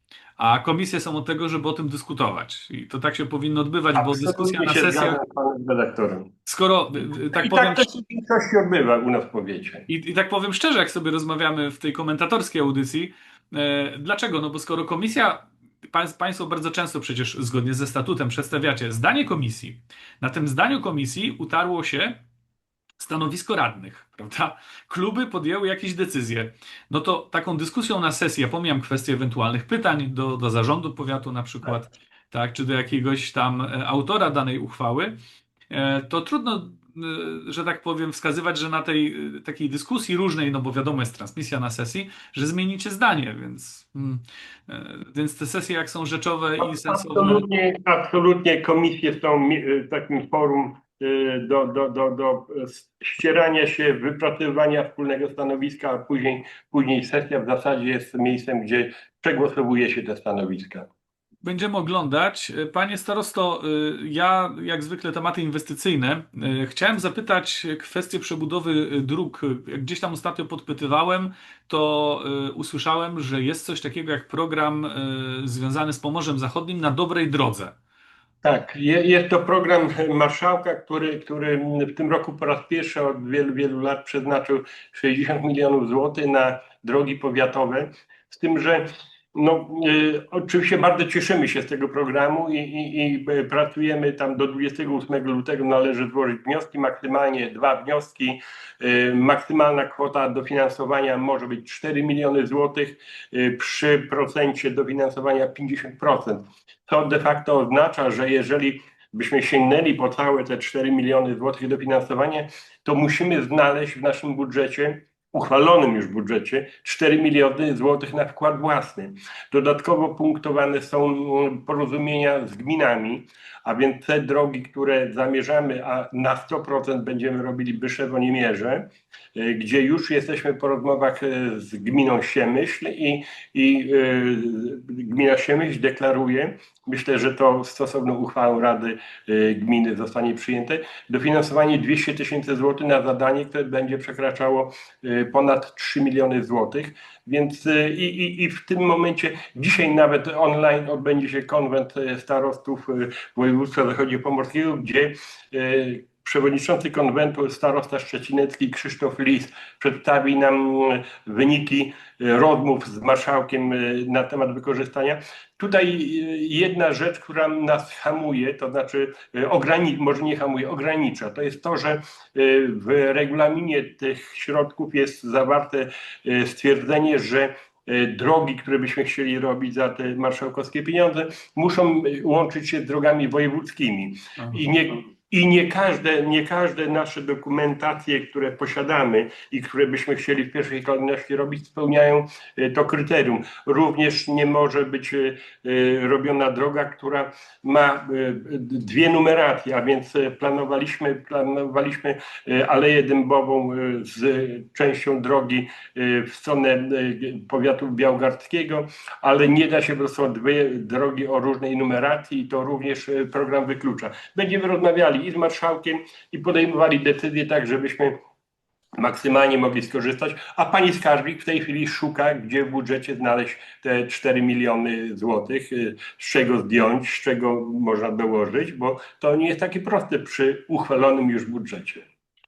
a komisje są od tego, żeby o tym dyskutować. I to tak się powinno odbywać, bo Absolutnie dyskusja na sesjach, skoro y, y, tak I powiem, tak w większości odbywa u nas w powiecie. i, i tak powiem szczerze, jak sobie rozmawiamy w tej komentatorskiej audycji, e, dlaczego? No bo skoro komisja, Państwo bardzo często przecież zgodnie ze statutem przedstawiacie zdanie komisji, na tym zdaniu komisji utarło się stanowisko radnych, prawda? Kluby podjęły jakieś decyzje. No to taką dyskusją na sesji, ja pomijam kwestię ewentualnych pytań do, do zarządu powiatu na przykład, tak, czy do jakiegoś tam e, autora danej uchwały, e, to trudno, że tak powiem, wskazywać, że na tej e, takiej dyskusji różnej, no bo wiadomo jest transmisja na sesji, że zmienicie zdanie, więc, mm, e, więc te sesje jak są rzeczowe i sensowne. Absolutnie, absolutnie komisje są y, takim forum y, do, do, do, do ścierania się, wypracowywania wspólnego stanowiska, a później, później sesja w zasadzie jest miejscem, gdzie przegłosowuje się te stanowiska. Będziemy oglądać. Panie starosto, y, ja jak zwykle tematy inwestycyjne. Y, Chciałem zapytać kwestię przebudowy dróg. Gdzieś tam ostatnio podpytywałem, to usłyszałem, że jest coś takiego jak program związany z Pomorzem Zachodnim na dobrej drodze. Tak, je- jest to program marszałka, który, który w tym roku po raz pierwszy od wielu, wielu lat przeznaczył 60 milionów złotych na drogi powiatowe. Z tym, że no, y, oczywiście bardzo cieszymy się z tego programu i, i, i pracujemy tam do 28 lutego. Należy złożyć wnioski, maksymalnie dwa wnioski. Y, maksymalna kwota dofinansowania może być 4 miliony złotych y, przy procencie dofinansowania 50%. To de facto oznacza, że jeżeli byśmy sięgnęli po całe te 4 miliony złotych dofinansowania, to musimy znaleźć w naszym budżecie, uchwalonym już budżecie, 4 miliony złotych na wkład własny. Dodatkowo punktowane są mm, porozumienia z gminami, a więc te drogi, które zamierzamy, a na 100% będziemy robili Byszewo-Niemierze, gdzie już jesteśmy po rozmowach y, z gminą Siemyśl i, i y, gmina Siemyśl deklaruje, myślę, że to stosowną uchwałą Rady Gminy zostanie przyjęte, dofinansowanie 200 tysięcy złotych na zadanie, które będzie przekraczało ponad 3 miliony złotych. Więc i, i, i w tym momencie, dzisiaj nawet online odbędzie się konwent starostów województwa zachodniopomorskiego, gdzie przewodniczący konwentu starosta szczecinecki Krzysztof Lis przedstawi nam y, wyniki y, rozmów z marszałkiem y, na temat wykorzystania. Tutaj jedna rzecz, która nas hamuje, to znaczy ograni- może nie hamuje, ogranicza, to jest to, że w regulaminie tych środków jest zawarte stwierdzenie, że drogi, które byśmy chcieli robić za te marszałkowskie pieniądze, muszą łączyć się z drogami wojewódzkimi. I nie, i nie każde, nie każde nasze dokumentacje, które posiadamy i które byśmy chcieli w pierwszej kolejności robić, spełniają y, to kryterium. Również nie może być y, y, robiona droga, która ma dwie numeracje, a więc planowaliśmy, planowaliśmy Aleję Dębową z częścią drogi w stronę powiatu białgardzkiego, ale nie da się, bo są dwie drogi o różnej numeracji i to również program wyklucza. Będziemy rozmawiali i z marszałkiem i podejmowali decyzje tak, żebyśmy maksymalnie mogli skorzystać, a pani skarbnik w tej chwili szuka, gdzie w budżecie znaleźć te 4 miliony złotych, y, z czego zdjąć, z czego można dołożyć, bo to nie jest takie proste przy uchwalonym już budżecie.